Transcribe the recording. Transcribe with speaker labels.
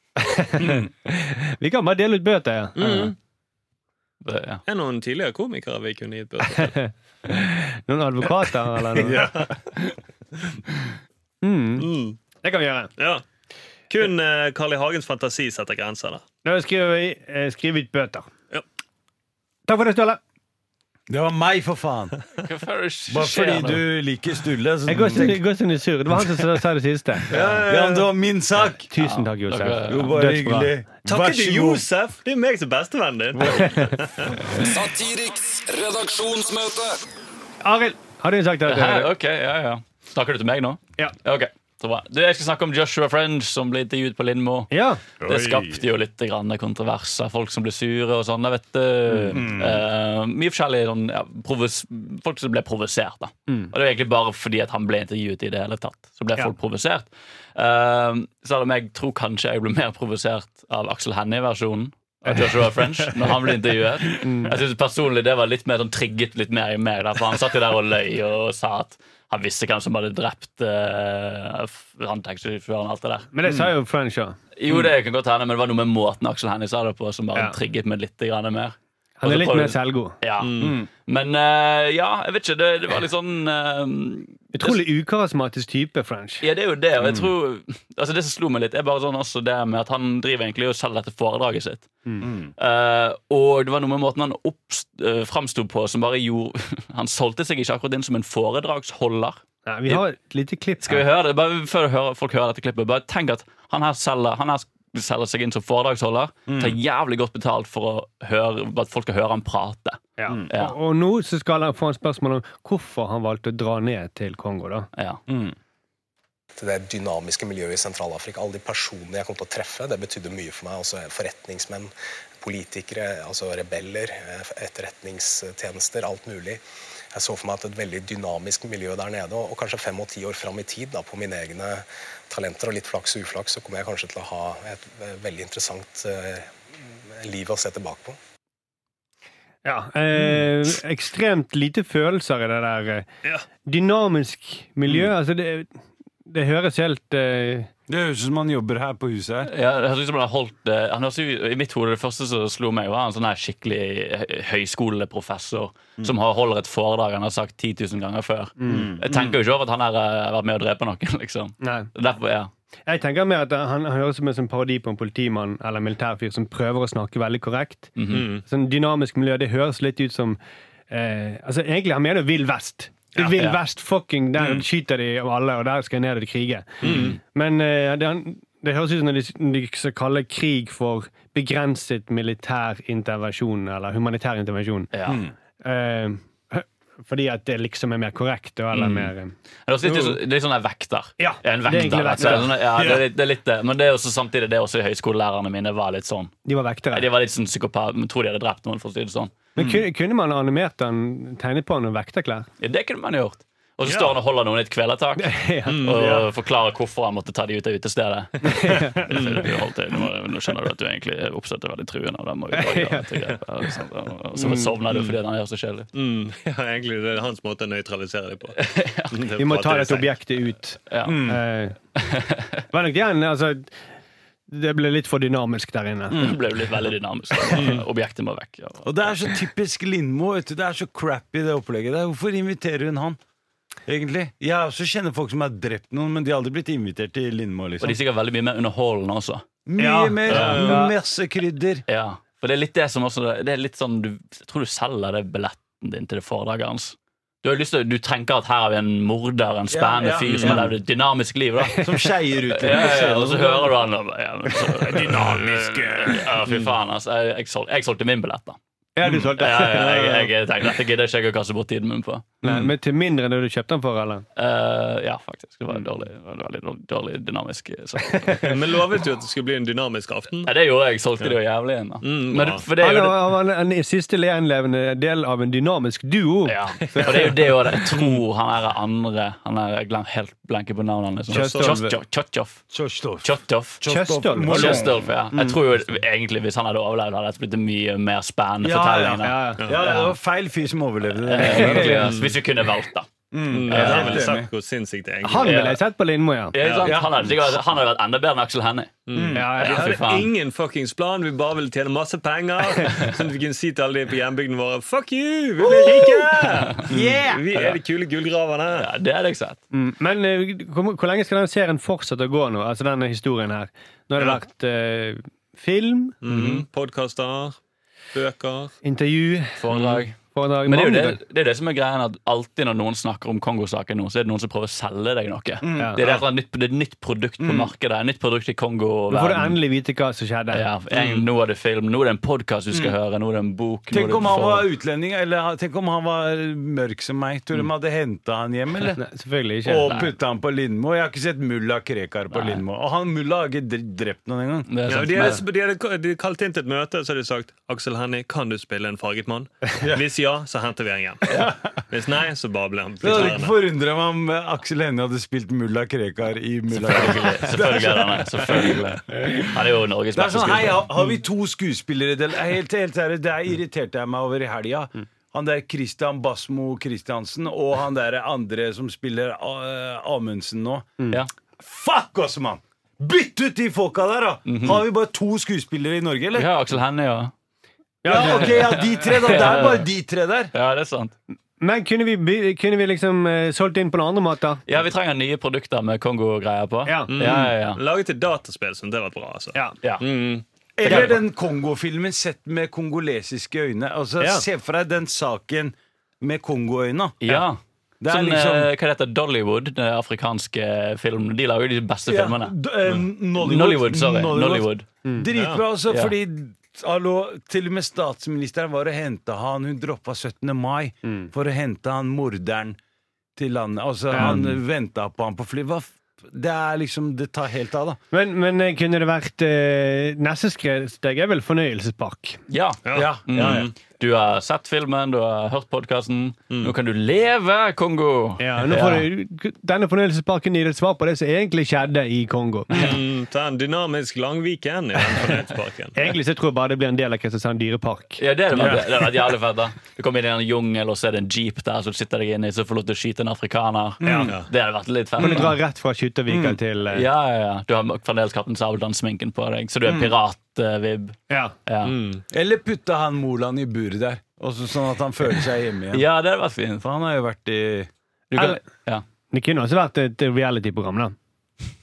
Speaker 1: Vi kan bare dele ut bøter, ja.
Speaker 2: Mm. Det, ja.
Speaker 3: Det er noen tidligere komikere vi kunne gitt bøter til.
Speaker 1: Noen advokater, eller noe. Mm,
Speaker 3: Mm.
Speaker 1: det kan vi gjøre.
Speaker 3: Ja. Kun eh, Carl I. Hagens fantasi setter grenser der.
Speaker 1: Da skriver vi eh, skriv ut bøter.
Speaker 3: Ja.
Speaker 1: Takk for det, Ståle.
Speaker 4: Det var meg, for faen.
Speaker 2: Bare
Speaker 4: Bare fordi du liker Sturle. så-
Speaker 1: Jeg går så- jeg
Speaker 2: Mm.
Speaker 1: går så sur. Det var han som sa- sa det siste.
Speaker 4: Ja, men det var min sak!
Speaker 1: Tusen takk, Josef.
Speaker 2: takk, ja.
Speaker 4: Jo, bare
Speaker 1: Dødsbra.
Speaker 4: hyggelig. Vær
Speaker 3: Takker
Speaker 4: så
Speaker 3: til
Speaker 4: god.
Speaker 3: Josef! Det er meg som er bestevennen din.
Speaker 5: Satiriks redaksjonsmøte.
Speaker 1: Arild, har du en sak til deg?
Speaker 2: Hæ? Ok, ja, ja. Snakker du til meg nå?
Speaker 1: Ja.
Speaker 2: Ok, så bra. Du, jeg skal snakke om Joshua French som ble intervjuet på Lindmo.
Speaker 1: Ja.
Speaker 3: Oi.
Speaker 2: Det skapte jo litt grann kontroverser. Folk som ble sure og sånn. da, vet du. Eh, mye forskjellig sånn, ja, provos Folk som ble provosert. da. Og det var egentlig bare fordi at han ble intervjuet i det hele tatt. Så ble folk provosert. Eh, selv om jeg tror kanskje jeg ble mer provosert av Axel Hennie-versjonen. Av Joshua French, når han ble intervjuet. Jeg synes personlig det var litt mer sånn trigget litt mer i meg. Da, for han satt jo der og løy og sa at han visste hvem som hadde drept uh, han taxisjåføren og alt det der.
Speaker 1: Men det sa jo French òg.
Speaker 2: Jo, det kan godt hende, men det var noe med måten Aksel Hennie sa det på som bare
Speaker 1: Ja.
Speaker 2: trigget meg litt grann mer.
Speaker 1: Han er
Speaker 2: Og så
Speaker 1: litt
Speaker 2: prøvde-
Speaker 1: mer selvgod.
Speaker 2: Ja. Men eh, ja, jeg vet ikke. Det, det var litt sånn eh,
Speaker 1: Utrolig ukarismatisk type, French.
Speaker 2: Ja, det er jo det. Og jeg tror Altså, det som slo meg litt, er bare sånn også det med at han driver egentlig og selger dette foredraget sitt.
Speaker 1: Mm.
Speaker 2: Eh, og det var noe med måten han uh, framsto på som bare gjorde Han solgte seg ikke akkurat inn som en foredragsholder.
Speaker 1: Nei, vi har et lite klipp.
Speaker 2: Skal vi høre det? Bare før hører, folk hører dette klippet, bare tenk at han her selger, han her selger seg inn som foredragsholder.
Speaker 1: Mm.
Speaker 2: Tar jævlig godt betalt for å høre, at folk skal høre han prate.
Speaker 1: Ja.
Speaker 2: Mm. Ja.
Speaker 1: Og, og nå så skal han få en spørsmål om hvorfor han valgte å dra ned til Kongo. da.
Speaker 2: Ja.
Speaker 6: til det dynamiske miljøet i Sentral-Afrika. Alle de personene jeg kom til å treffe, det betydde mye for meg. Altså forretningsmenn, politikere, altså rebeller, eh, etterretningstjenester, alt mulig. Jeg så for meg at et veldig dynamisk miljø der nede, og og kanskje fem og ti år fram i tid, da, på mine egne talenter og litt flaks og uflaks, så kommer jeg kanskje til å ha et eh, veldig interessant eh, liv å se tilbake på.
Speaker 1: Ja, eh, Ekstremt lite følelser i det der. eh,
Speaker 3: Ja.
Speaker 1: Dynamisk miljø. altså det, det høres helt eh,
Speaker 4: Det høres ut som han jobber her på huset her.
Speaker 2: Ja, det høres ut som han har holdt eh, han høres ut, I mitt hode, det første som slo meg, var en sånn her skikkelig hø- høyskoleprofessor
Speaker 1: Mm.
Speaker 2: som har, holder et foredrag han har sagt 10 000 ganger før. Jeg tenker jo ikke over at han her eh, har vært med å drepe noen, liksom.
Speaker 1: Nei.
Speaker 2: Derfor, ja.
Speaker 1: Jeg tenker mer at han, han høres ut som en sånn parodi på en politimann eller en militærfyr som prøver å snakke veldig korrekt.
Speaker 2: Mhm.
Speaker 1: Sånn Dynamisk miljø, det høres litt ut som eh, altså Egentlig, han mener Vill Vest. Det er Vill
Speaker 2: ja. Mhm.
Speaker 1: Vest, fucking, der skyter de av alle, og der skal jeg ned og krige. Men eh, det, han- det høres ut som når de, når de skal kalle krig for begrenset militær intervensjon, eller humanitær intervensjon.
Speaker 2: ja.
Speaker 1: Eh, fordi at det liksom er mer korrekt, og
Speaker 2: Mhm.
Speaker 1: eller mer eh,
Speaker 2: Det er, også litt, det er litt sånn der vekter.
Speaker 1: Ja,
Speaker 2: Jeg er en
Speaker 1: det er egentlig
Speaker 2: vekter. altså.
Speaker 1: vekter.
Speaker 2: Sånn, ja, det, er litt, det er litt det. Men det er også samtidig det også høyskolelærerne mine var litt sånn.
Speaker 1: De var vektere.
Speaker 2: De var litt sånn psykopat, men tror de hadde drept noen, for å si det sånn.
Speaker 1: Men kunne, kunne man animert den, tegnet på han og vekterklær?
Speaker 2: Ja, det kunne man gjort. Og så står han og holder noen i et kvelertak
Speaker 1: Ja.
Speaker 2: og forklarer hvorfor han måtte ta de ut av utestedet. Så vi holdt det. Nå, nå skjønner du at du egentlig oppstøtte veldig truende, og da må vi bare gjøre et grep. her, ikke sant? Og så sovner du fordi han gjør så kjedelig.
Speaker 3: Mm, ja, egentlig det er hans måte å nøytralisere det på.
Speaker 1: Vi må ta dette objektet ut.
Speaker 2: Ja.
Speaker 1: Eh, Men nok igjen, altså Det ble litt for dynamisk der inne.
Speaker 2: Det ble jo litt veldig dynamisk. Objektet må vekk. Ja.
Speaker 4: Og det er så typisk Lindmo. vet du. Det er så crappy, det opplegget der. Hvorfor inviterer hun han? Egentlig. Jeg også kjenner folk som har drept noen, men de har aldri blitt invitert til Lindmo.
Speaker 2: Og de
Speaker 4: Liksom.
Speaker 2: er sikkert veldig mye mer underholdende også.
Speaker 4: Mye
Speaker 1: Ja.
Speaker 4: mer!
Speaker 1: Ja.
Speaker 4: Masse krydder.
Speaker 2: Ja. For det er litt det som også Det er litt sånn du, Jeg tror du selger det billetten din til det foredraget hans. Du, har lyst til, du tenker at her har vi en morder, en spennende
Speaker 4: Ja, ja,
Speaker 2: fyr som har
Speaker 4: ja.
Speaker 2: levd et dynamisk liv. da
Speaker 4: Som skeier ut.
Speaker 2: Mm. ja, ja, ja, og så hører du han og bare, ja, men så- Dynamisk Ja, fy faen, altså. Jeg, jeg, solgte, jeg solgte min billett, da.
Speaker 1: Ja, du
Speaker 2: Ja,
Speaker 1: solgte.
Speaker 2: jeg, jeg, jeg tenkte dette gidder ikke jeg å kaste bort tiden min på.
Speaker 1: Nei, men til mindre enn det du kjøpte den for, eller?
Speaker 2: Eh, ja, faktisk. Det var en dårlig, det var en veldig dårlig, dårlig dynamisk eh, sak.
Speaker 3: Men lovet du at det skulle bli en dynamisk aften?
Speaker 2: Nei, det gjorde jeg. Jeg solgte det jo jævlig inn. da.
Speaker 3: Mm,
Speaker 2: Men
Speaker 3: bra.
Speaker 2: for det er
Speaker 1: Han
Speaker 2: jo det
Speaker 1: var han var en siste gjenlevende del av en dynamisk duo.
Speaker 2: ja. Og det er jo det også, jeg tror han er andre Han er jeg glemmer helt blenke på navnet. Liksom.
Speaker 1: Kjøstolv.
Speaker 2: Kjøstolv. Kjøstolv. Kjøstolv.
Speaker 1: Kjøstholm.
Speaker 2: Og Kjøstolv, ja.
Speaker 1: Mm.
Speaker 2: Jeg tror jo egentlig hvis han hadde overlevd, hadde dette blitt en mye mer spennende
Speaker 4: Ja,
Speaker 2: fortelling. da.
Speaker 1: Ja, ja.
Speaker 4: Ja, det var feil fyr som overlevde det.
Speaker 2: Eh, egentlig, altså, Hvis vi kunne valgt, da.
Speaker 3: Ja, det har
Speaker 4: helt
Speaker 3: vel
Speaker 4: enig.
Speaker 3: sagt hvor sinnssykt det egentlig
Speaker 1: Han
Speaker 3: er.
Speaker 1: ville jeg sett på Lindmo, ja. Mm.
Speaker 2: Ja, ikke sant? Han hadde sikkert han hadde vært enda bedre enn Aksel Hennie.
Speaker 1: Ja,
Speaker 2: Mm. Ja,
Speaker 1: ja.
Speaker 2: fy
Speaker 3: Vi hadde
Speaker 2: faen.
Speaker 3: ingen fuckings plan, vi bare ville tjene masse penger. Sånn at vi kunne si til alle de på hjembygden våre Fuck you! Vi blir rike! Vi er de kule gullgraverne.
Speaker 2: Ja, det hadde jeg sett.
Speaker 1: Mm, Men eh, hvor, hvor lenge skal den serien fortsette å gå nå? Altså denne historien her. Nå har det vært eh, film,
Speaker 3: Mm. Podkaster, bøker
Speaker 1: intervju,
Speaker 2: Foredrag.
Speaker 1: foredrag
Speaker 2: Men det er jo
Speaker 1: mange-
Speaker 2: det, det, er det som er greien at alltid når noen snakker om Kongo-saken, nå, så er det noen som prøver å selge deg noe.
Speaker 1: Mm. Ja.
Speaker 2: Det er derfor et nytt, det er et nytt produkt på markedet. Et nytt produkt i
Speaker 1: Nå får du
Speaker 2: Kongo-verden.
Speaker 1: endelig vite hva som skjedde.
Speaker 2: Ja, en, nå er det film, nå er det en podkast du skal høre, nå er det en bok nå er
Speaker 4: Mm. Tenk
Speaker 2: det
Speaker 4: om han
Speaker 2: for-
Speaker 4: var utlending, eller tenk om han var mørk som meg. Tror du de hadde henta han hjem, eller?
Speaker 1: Nei, selvfølgelig ikke.
Speaker 4: Og putta han på Lindmo. Jeg har ikke sett mulla Krekar på Lindmo. Og han mulla har ikke dre- drept noen engang.
Speaker 2: Det er
Speaker 3: Ja,
Speaker 2: sant.
Speaker 3: de, hadde, de, hadde, de hadde kalt inn til et møte så hadde de sagt Aksel Hennie, kan du spille en farget mann? Hvis ja, så henter vi han hjem. Hvis nei, så bare ble han
Speaker 4: Det hadde ikke
Speaker 3: flyttende.
Speaker 4: forundra meg om eh, Aksel Hennie hadde spilt mulla Krekar i mulla Krekar.
Speaker 2: Selvfølgelig, selvfølgelig er han det. Selvfølgelig. Han er jo Norges
Speaker 4: Det er
Speaker 2: beste
Speaker 4: sånn, hei,
Speaker 2: skuespiller.
Speaker 4: har- Har vi to skuespillere til? Helt, helt ærlig, det er irriterte jeg meg over i helga. Han der Christian Basmo Christiansen og han der andre som spiller eh, Amundsen nå.
Speaker 2: Ja.
Speaker 4: Fuck oss, mann! Bytt ut de folka der, da! Har vi bare to skuespillere i Norge, eller?
Speaker 2: Vi
Speaker 4: Ja,
Speaker 2: har Aksel Hennie og
Speaker 4: ok, ja, de tre, da. Det er bare de tre der.
Speaker 2: Ja, det er sant.
Speaker 1: Men kunne vi, by- kunne vi liksom eh, solgt inn på noen andre måter?
Speaker 2: Ja, vi trenger nye produkter med Kongo-greier på.
Speaker 1: Ja.
Speaker 2: ja, ja,
Speaker 4: Mm.
Speaker 2: ja.
Speaker 3: Laget et dataspill som det var bra, altså.
Speaker 1: Ja.
Speaker 2: ja.
Speaker 4: Eller den Kongo-filmen sett med kongolesiske øyne. Altså,
Speaker 1: Ja.
Speaker 4: Se for deg den saken med Kongo-øyna.
Speaker 2: Ja.
Speaker 4: Det er
Speaker 2: Sånn,
Speaker 4: liksom-
Speaker 2: eh, Hva det heter Dollywood, den afrikanske filmen. De lager jo de beste filmene. Mm.
Speaker 4: d- eh, Nollywood.
Speaker 2: Nollywood, sorry. Nollywood.
Speaker 4: Dritbra, altså,
Speaker 2: Ja.
Speaker 4: fordi Hallo, til og med statsministeren var og henta han. Hun droppa 17. mai for å hente han morderen til landet. Altså, Han venta på han på fly. Hva f- Det er liksom Det tar helt av, da.
Speaker 1: Men, men eh, kunne det vært eh, Neste skre- steg er vel fornøyelsespark.
Speaker 2: Ja.
Speaker 4: Ja,
Speaker 2: Mm.
Speaker 4: ja, Mm. ja.
Speaker 2: Du har sett filmen, du har hørt podkasten. Nå kan du leve, Kongo!
Speaker 1: nå får du, denne fornøyelsesparken gir et svar på det som egentlig skjedde i Kongo.
Speaker 3: Mm, ta en dynamisk Langviken i den fornøyelsesparken.
Speaker 1: Egentlig så tror jeg bare det blir en del av Kristiansand dyrepark.
Speaker 2: Ja, det hadde vært, det hadde vært jævlig fett. da Du kommer inn i en jungel, og så er det en jeep der, så du sitter deg inni, så får du lov til å skyte en afrikaner.
Speaker 3: Ja.
Speaker 2: Det hadde vært litt fett.
Speaker 1: Kan du
Speaker 2: da.
Speaker 1: dra rett fra Skyttervika til eh,
Speaker 2: Mm. Ja, ja, ja. Du har fremdeles Kaptein Sabeltann-sminken på deg, så du er pirat-vib.
Speaker 1: ja.
Speaker 2: Ja.
Speaker 4: Eller putte han Moland i buret der, og så, sånn at han føler seg hjemme igjen.
Speaker 2: ja, det hadde vært fint.
Speaker 4: For han har jo vært i
Speaker 2: Du kan,
Speaker 1: Eller-
Speaker 2: ja.
Speaker 1: Det kunne også vært et reality-program, da.